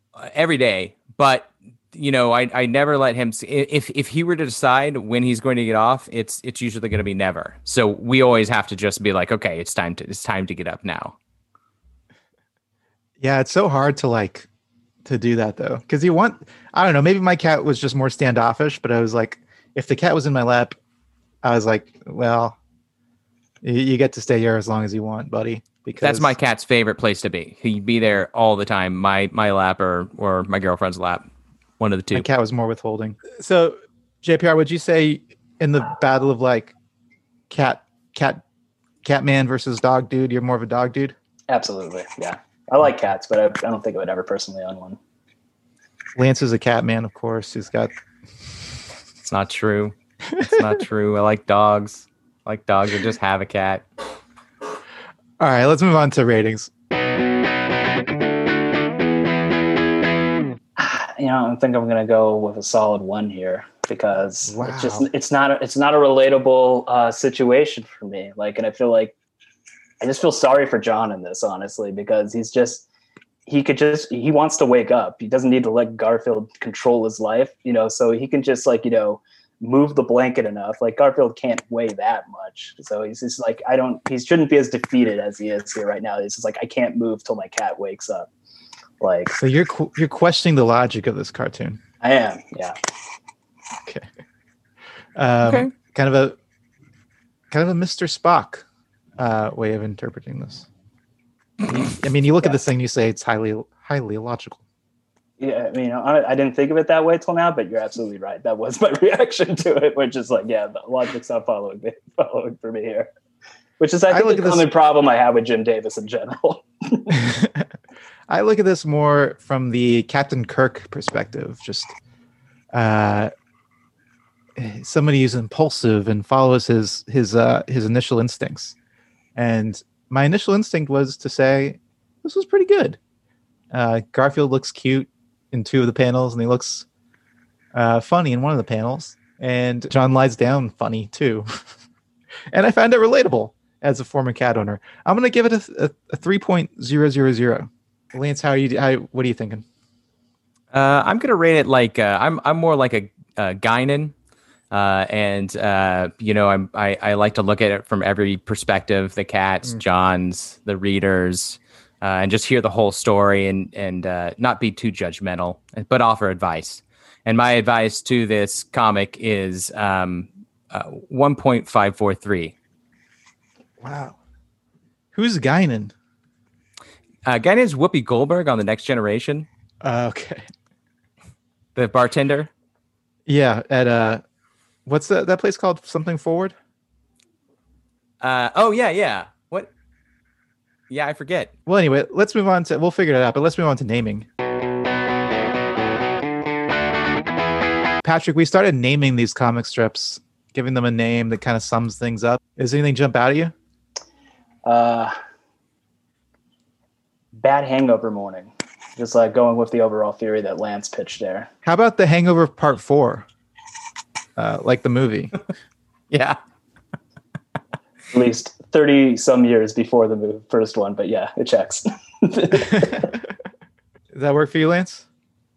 every day, but you know, I, I never let him see if if he were to decide when he's going to get off, it's it's usually going to be never. So we always have to just be like, okay, it's time to it's time to get up now. Yeah, it's so hard to like to do that though, because you want I don't know, maybe my cat was just more standoffish, but I was like, if the cat was in my lap, I was like, well, you, you get to stay here as long as you want, buddy. Because That's my cat's favorite place to be. He'd be there all the time. My my lap or or my girlfriend's lap, one of the two. My cat was more withholding. So, JPR, would you say in the battle of like cat, cat, cat man versus dog dude, you're more of a dog dude? Absolutely, yeah. I like cats, but I, I don't think I would ever personally own one. Lance is a cat man, of course. He's got. It's not true. It's not true. I like dogs. I like dogs. I just have a cat. All right, let's move on to ratings. You know, I think I'm going to go with a solid one here because Wow. it's just it's not a, it's not a relatable uh, situation for me. Like, and I feel like I just feel sorry for John in this, honestly, because he's just he could just he wants to wake up. He doesn't need to let Garfield control his life, you know. So he can just like you know move the blanket enough. Like Garfield can't weigh that much, so he's just like I don't. He shouldn't be as defeated as he is here right now. He's just like I can't move till my cat wakes up. Like So you're qu- you're questioning the logic of this cartoon. I am, yeah. Okay. Um, Okay. Kind of a kind of a Mr. Spock uh, way of interpreting this. I mean, you look at this thing, you say it's highly highly illogical. Yeah, I mean, I, I didn't think of it that way till now, but you're absolutely right. That was my reaction to it, which is like, yeah, the logic's not following me, following for me here. Which is, I I think, look the at this- problem I have with Jim Davis in general. I look at this more from the Captain Kirk perspective. Just uh, somebody who's impulsive and follows his his uh, his initial instincts. And my initial instinct was to say this was pretty good. Uh, Garfield looks cute in two of the panels, and he looks uh, funny in one of the panels. And John lies down funny too. and I found it relatable as a former cat owner. I'm gonna give it a, a, a three point zero zero zero. Lance, how are you? How, what are you thinking? Uh, I'm gonna rate it like uh, I'm. I'm more like a, a Guinan, uh, and uh, you know, I'm. I, I like to look at it from every perspective: the cats, Mm. John's, the readers, uh, and just hear the whole story and and uh, not be too judgmental, but offer advice. And my advice to this comic is um, uh, 1.543. Wow. Who's Guinan? Uh, guy named Whoopi Goldberg on the Next Generation, Uh, okay. the bartender. Yeah. At uh, what's that that place called? Something Forward. Uh, oh yeah, yeah. What? Yeah, I forget. Well, anyway, let's move on to. We'll figure it out, but let's move on to naming. Patrick, we started naming these comic strips, giving them a name that kind of sums things up. Does anything jump out at you? Uh, bad hangover morning. Just like going with the overall theory that Lance pitched there. How about the Hangover Part Four, uh, like the movie? Yeah. At least 30 some years before the move, first one, but yeah, it checks. Does that work for you, Lance?